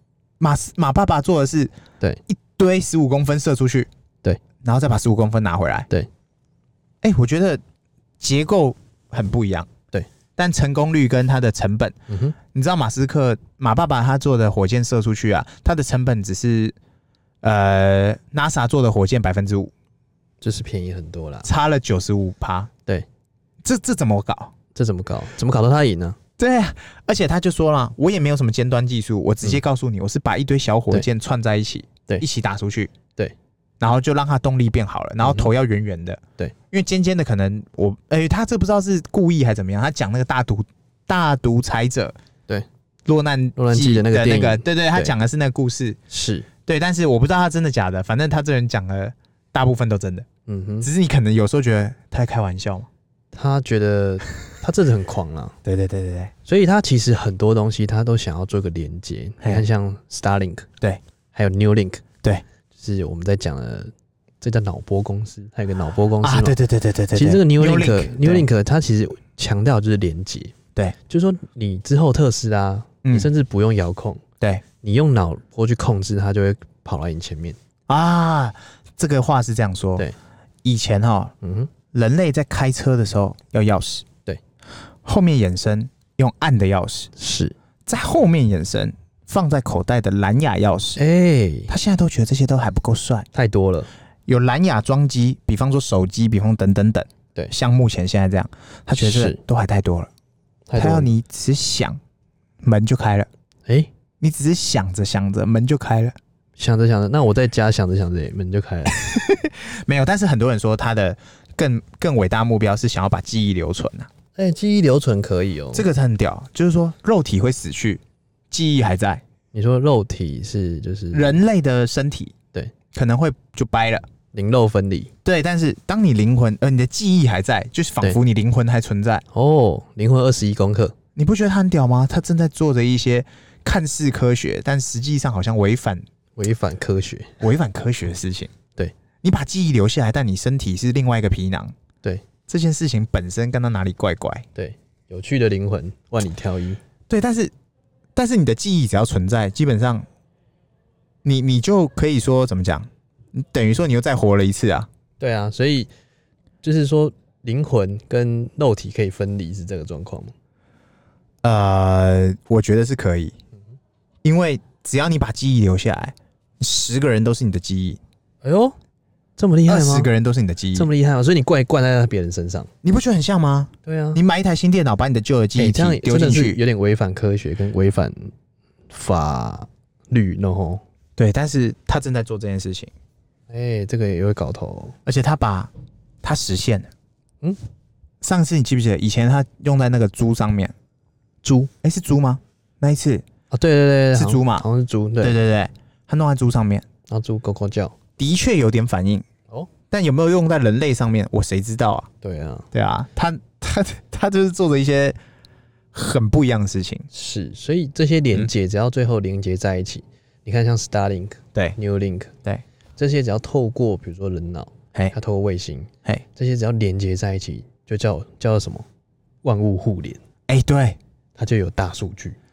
马斯马爸爸做的是，对，一堆十五公分射出去，对，然后再把十五公分拿回来，对。哎、我觉得结构很不一样，对，但成功率跟它的成本，嗯哼，你知道马斯克马爸爸他做的火箭射出去啊，它的成本只是呃 NASA 做的火箭百分之五，就是便宜很多啦。差了九十五趴，对，这这怎么搞？这怎么搞？怎么搞到他赢呢？对啊，而且他就说了，我也没有什么尖端技术，我直接告诉你，我是把一堆小火箭串在一起，嗯对一起打出去，对，然后就让它动力变好了，然后头要圆圆的，对因为尖尖的可能我，哎、他这不知道是故意还是怎么样，他讲那个大独大独裁者，对，落难落难记记的那个那电个，影对对，他对讲的是那个故事，是，对，但是我不知道他真的假的，反正他这人讲的大部分都真的，嗯哼，只是你可能有时候觉得他在开玩笑嘛，他觉得他真的很狂啊啦、对对对对对，所以他其实很多东西他都想要做一个连接。你嘿看，像 Starlink，对，还有 New Link，对，就是我们在讲的，这叫脑波公司，还有一个脑波公司嘛啊，对对对对对对，其实这个对 New 对 Link，New 对 Link 它其实强调就是连接，对对，就是说你之后特斯拉，嗯你甚至不用遥控，对你用脑波去控制，它就会跑来你前面。啊，这个话是这样说。对，以前哈，嗯哼，人类在开车的时候要钥匙，对，后面衍生用暗的钥匙，是，在后面衍生放在口袋的蓝牙钥匙。哎、他现在都觉得这些都还不够帅，太多了，有蓝牙装机，比方说手机，比方等等等，对像目前现在这样，他觉得这是都还太多了。太他多要了。你只想，门就开了。哎、你只是想着想着，门就开了。想着想着，那我在家想着想着，门就开了。没有，但是很多人说他的更更伟大目标是想要把记忆留存啊，哎、记忆留存可以哦。这个很屌，就是说肉体会死去，记忆还在，你说肉体是就是人类的身体嗯对可能会就掰了。灵肉分离对，但是当你灵魂，呃，你的记忆还在，就是仿佛你灵魂还存在，哦，灵魂二十一功课，你不觉得他很屌吗？他正在做着一些看似科学，但实际上好像 违反违反科学。违反科学的事情。对，你把记忆留下来，但你身体是另外一个皮囊。对，这件事情本身跟他哪里怪怪？对，有趣的灵魂万里挑一。对，但是但是你的记忆只要存在，基本上你你就可以说怎么讲，你等于说你又再活了一次啊。对啊，所以就是说灵魂跟肉体可以分离是这个状况吗？呃，我觉得是可以，因为只要你把记忆留下来，十个人都是你的记忆，哎呦，这么厉害二吗十？个人都是你的记忆这，么厉害吗？所以你怪灌在别人身上？你不觉得很像吗？对啊，你买一台新电脑，把你的旧的记哎、忆这样体丢真进的是去，有点违反科学跟违反法律，然后对，但是他正在做这件事情，哎，这个也会搞头哦、而且他把他实现了。嗯，上次你记不记得以前他用在那个猪上面？猪哎、是猪吗？那一次，啊，对对对，对是好像猪嘛好像是猪，对，对对然对，他弄在猪上面，后猪狗狗叫，的确有点反应哦哦，但有没有用在人类上面，我谁知道啊？对啊，对啊，他他他就是做着一些很不一样的事情，是，所以这些连嗯接只要最后连接在一起，你看像 Starlink、对 New Link，对，这些只要透过比如说人脑，哎它透过卫星，哎这些只要连接在一起，就叫叫做什么万物互联，哎、对它就有大数据。